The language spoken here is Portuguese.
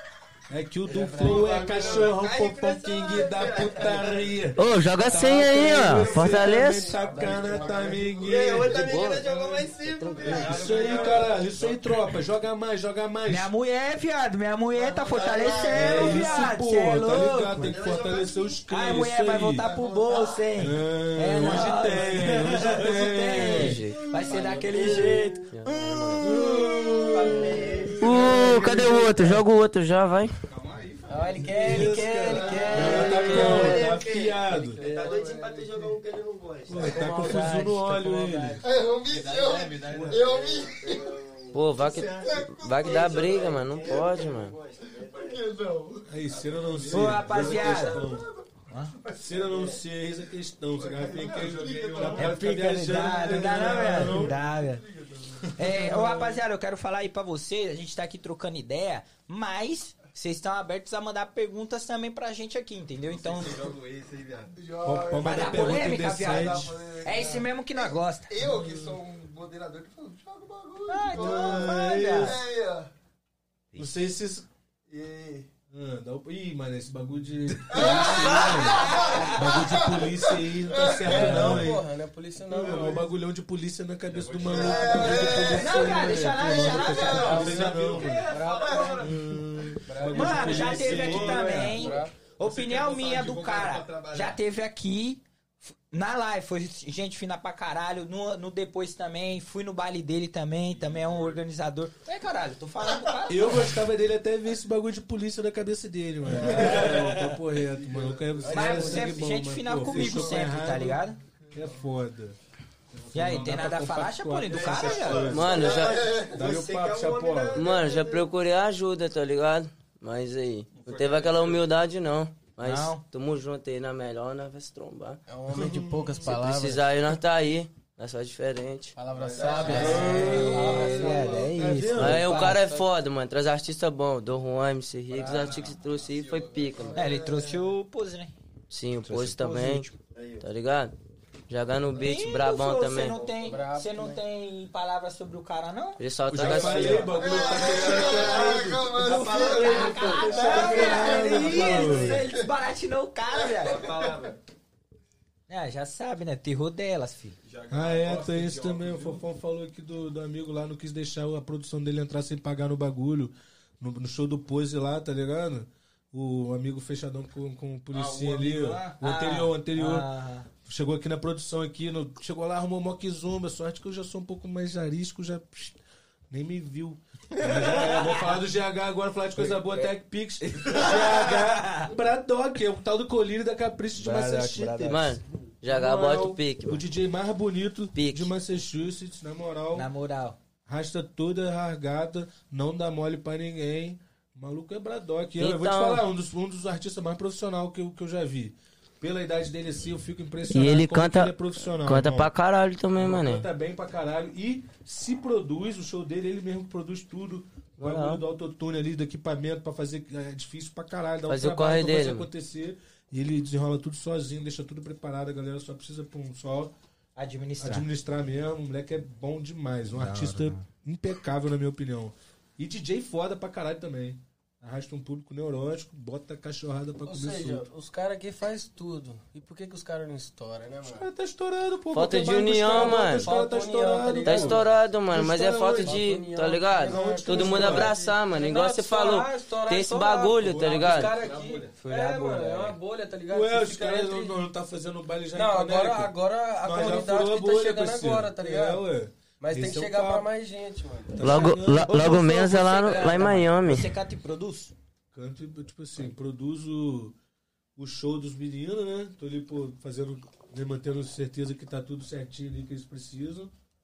É que o do Flow é cachorrão, popom king da putaria. Ô, joga a senha aí, ó. Você Fortalece. também Sacana, tá E amiguinho. outra menina jogou mais 5, velho. Isso aí, caralho. Isso aí, tropa. Joga mais, joga mais. Minha mulher, viado, minha mulher tá É fortalecendo, isso, viado. Cê é porra. Tá ligado? louco. Tem que fortalecer os Ai, crimes. mulher, isso vai aí. voltar pro bolso, hein? É, É, hoje não. tem, hoje tem. Vai ser daquele jeito. Uh, cadê o outro? Joga o outro já, vai. Calma aí, faz. Ah, ele quer, ele quer, ele Ela tá quer. como? Tá afiado. Ele tá doidinho pra tu jogar um que ele não gosta. Pô, tá com fuso no óleo ele. É, Eu me. né? Eu, eu me. Pô, vai que, vai que dá briga, mano. Não pode, mano. Aí, cera não sei. Ô, rapaziada. Cera não sei, eis a questão. Se a garrafinha quer, É já pode pica, ficar não dá, um viajando. né? não dá não, velho. Não Não. dá, velho. É, ô rapaziada, eu quero falar aí pra vocês, a gente tá aqui trocando ideia, mas vocês estão abertos a mandar perguntas também pra gente aqui, entendeu? Então, Pode pode vai mandar dar pergunta polêmica, viado. indecente. É esse mesmo que nós gosta. tá Eu que sou um moderador que fala, joga o bagulho. É, Ah, então manda. Aí, ó. Não sei se. isso- E Ah, dá o- Ih, mano, esse bagulho de. polícia aí, bagulho de polícia aí não tá certo, não, Não, hein? porra, não é polícia não. Não, mano. mano, é um bagulhão de polícia na cabeça do maluco. um Não, cara, deixa lá, deixa lá, cara. né? Não, deixa não, Hum, mano. Mano, já teve aqui Porra, também. bravo. Opinião Você quer minha botar do advogado pra cara. trabalhar. Já teve aqui. f- Na live, foi gente fina pra caralho. No, no depois também. Fui no baile dele também. Também é um organizador. É, caralho, tô falando do cara. Eu gostava dele até ver esse bagulho de polícia na cabeça dele, mano. É, papo reto, mano. Eu quero Mas você é gente fina comigo sempre, tá ligado? É foda. E aí, Não tem dá nada a pra falar, compactuar Chapolin, do com cara, essas velho? coisas. Mano, eu é, já, Dá-lhe o papo, Chapola. mano, já procurei ajuda, tá ligado? Mas aí, não teve aquela humildade, não. Mas Não. tamo junto aí na melhor, nós vai se trombar. É um homem de poucas Se precisar aí, nós tá aí. Nós só é diferente. Palavra sábia. né? É, é isso. Aí o cara é foda, mano. Traz artista bom. Do Juan, MC Rick, os artistas que trouxe aí foi pica, mano. É, ele trouxe o pose, né? Sim, o Pose também. Tá ligado? Jogar no beat, Ih, brabão Flor, também. Você não tem, Brabo você não tem palavras sobre o cara, não? Ele só tá Já falei, assim. o É, bagulho tá eu né? Não, velho, isso, ele desbaratinou o cara, velho. Ah, já sabe, né? Terror delas, filho. Ah, é, tem isso também. O Fofão falou aqui do, do amigo lá, não quis deixar a produção dele entrar sem pagar no bagulho. No, no show do Pose lá, tá ligado? O amigo fechadão com, com Ah, o policinha ali, ó. O anterior, o anterior. Ah, Chegou aqui na produção, aqui, no- chegou lá, arrumou mó quizumba. Sorte que eu já sou um pouco mais arisco, já psh, nem me viu. Mas já é, vou falar do GH agora, falar de coisa boa, Tech Pix. GH, Braddock, é o tal do colírio da Capricho de Massachusetts. Mano, Na jogar moral, bota o pique, O mano. DJ mais bonito Pique. de Massachusetts, na moral. na moral. Rasta toda rasgada, não dá mole pra ninguém. O maluco é Braddock. Eu, eu vou te Então- falar, um dos, um dos artistas mais profissional que eu, que eu já vi. Pela idade dele assim, eu fico E impressionado. ele como que canta, ele é profissional, canta irmão. pra caralho também, Ele mano. Canta bem pra caralho. E se produz, o show dele, ele mesmo produz tudo. O Moral. bagulho do autotune ali, do equipamento pra fazer. É difícil pra caralho. Dá um Fazer o trabalho corre pra fazer dele, mano. acontecer. E ele desenrola tudo sozinho, deixa tudo preparado. A galera só precisa pra um só Administrar. administrar mesmo. O moleque é bom demais. Um artista impecável, na minha opinião. E DJ foda pra caralho também. Arrasta um público neurótico, bota a cachorrada pra Ou comer seja, solto. os caras aqui faz tudo. E por que que os caras não estouram, né, mano? Ah, tá estourado, pô. Falta Qualquer de bairro que os união, caras botam, mano. os caras Falta tá união, tá estourado, Tá ligado? pô. estourado, mano, mas é Estoura falta hoje. Falta de, união, tá ligado? tá ligado? Todo mundo abraçar, mano, igual Não, você estourar, falou. estourar, Tem esse estourar. bagulho, tá Os ligado? caras aqui. a É, bolha, mano, é uma velho. bolha, tá ligado? Ué, Você os fica caras entre- não, não, não tá fazendo baile já Não, em agora, Connecticut. agora a Nós já comunidade furou a que tá bolha, chegando parceiro. agora, tá ligado? É, ué. Mas tem Esse que é o chegar pra papo. mais gente, mano. Logo, lo- logo Ô, menos é lá, no- você lá em canta, Miami. Você canta e produz? Canto, e, tipo assim, produzo o show dos meninos, né? Tô ali, pô, fazendo, né, mantendo certeza que tá tudo certinho ali que eles precisam.